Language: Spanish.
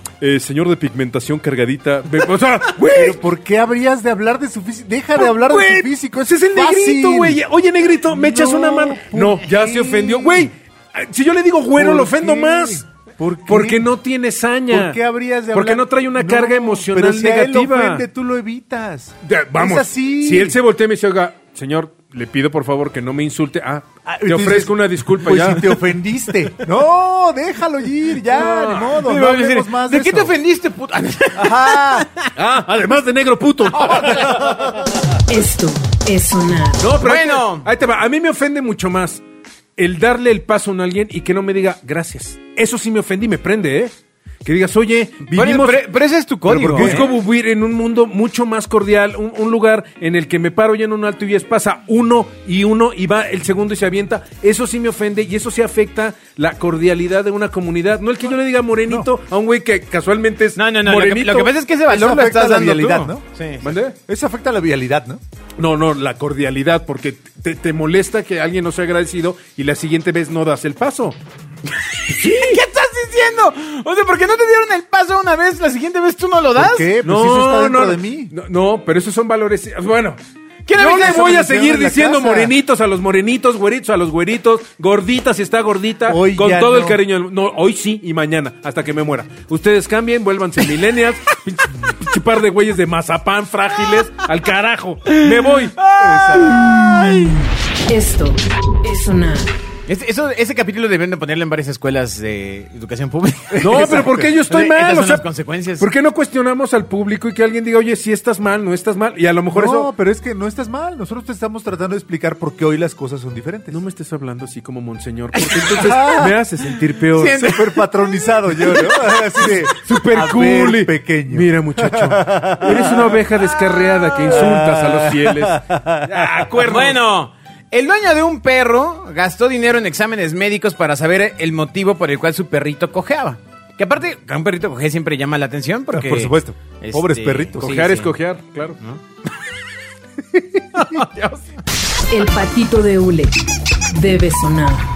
eh, señor de pigmentación cargadita. ve- O sea, güey. Pero ¿por qué habrías de hablar de su físico? Deja de hablar de Güey, su físico. ese es el fácil. negrito, güey. Oye, negrito, me echas No, una mano. ¿por No, ya qué? se ofendió. Güey, si yo le digo güero, ¿Por lo ofendo qué? más. ¿Por qué? Porque no tiene saña. ¿Por qué habrías de hablar? Porque no trae una carga emocional pero si a él lo negativa. ofende, tú lo evitas. Ya, vamos. Es así. Si él se voltea y me dice, oiga, señor, le pido por favor que no me insulte. Ah, Ah, te entonces, ofrezco una disculpa pues ya. si te ofendiste. No, déjalo ir, ya, No. ni modo. Le No voy a decir, hablemos más ¿De, de qué te eso. ofendiste, puta? Ajá. Ah, además de negro puto. no, Esto es sonar. pero ahí te- Bueno. ahí te va. A mí me ofende mucho más el darle el paso a alguien y que no me diga gracias. Eso sí me ofende y me prende, ¿eh? Que digas, oye, Pero, vivimos... pero- pero ese es tu Pero código. porque busco ¿eh? vivir en un mundo mucho más cordial, un, un lugar en el que me paro ya en un alto y es pasa uno y uno y va el segundo y se avienta. Eso sí me ofende y eso sí afecta la cordialidad de una comunidad. No el que yo le diga morenito a un güey que casualmente es No, no, no. Lo que, morenito. lo que pasa es que ese valor Eso lo afecta estás la dando vialidad, tú. ¿no? Sí. ¿Mande? Eso afecta la vialidad, ¿no? No, no, la cordialidad, porque te, te molesta que alguien no sea agradecido y la siguiente vez no das el paso. ¿Qué estás diciendo? O sea, ¿por qué no te dieron el paso una vez? ¿La siguiente vez tú no lo das? ¿Por qué? Pues eso está dentro de mí. No, no, pero esos son valores. Bueno. ¿Quién yo avisa le eso voy a que se llama seguir en la diciendo casa? morenitos a los morenitos, güeritos a los güeritos, gordita si está gordita, Hoy con ya todo el no. cariño. del- No, hoy sí y mañana, hasta que me muera. Ustedes cambien, vuélvanse millennials, pinche pinche par de güeyes de mazapán frágiles, al carajo, me voy. Esto es sonar. Es- eso- ese capítulo deben de ponerlo en varias escuelas de educación pública. No, pero ¿por qué yo estoy Estas mal? son O sea, las consecuencias. ¿Por qué no cuestionamos al público y que alguien diga, oye, si estás mal, no estás mal? Y a lo mejor no, eso... pero es que no estás mal. Nosotros te estamos tratando de explicar por qué hoy las cosas son pues, diferentes. No me estés hablando así como monseñor, porque entonces me hace sentir peor. Siento- Súper patronizado yo, ¿no? Así de, Super a ver, cool. y- pequeño. Mira, muchacho. Eres una oveja descarriada que insultas a los fieles. Pues Ah, cuernos. Bueno, el dueño de un perro gastó dinero en exámenes médicos para saber el motivo por el cual su perrito cojeaba. Que aparte, que un perrito coje siempre llama la atención Ah, porque... este, Por supuesto. Pobres perritos. cojear sí, es sí. cojear, claro. El patito de hule debe sonar.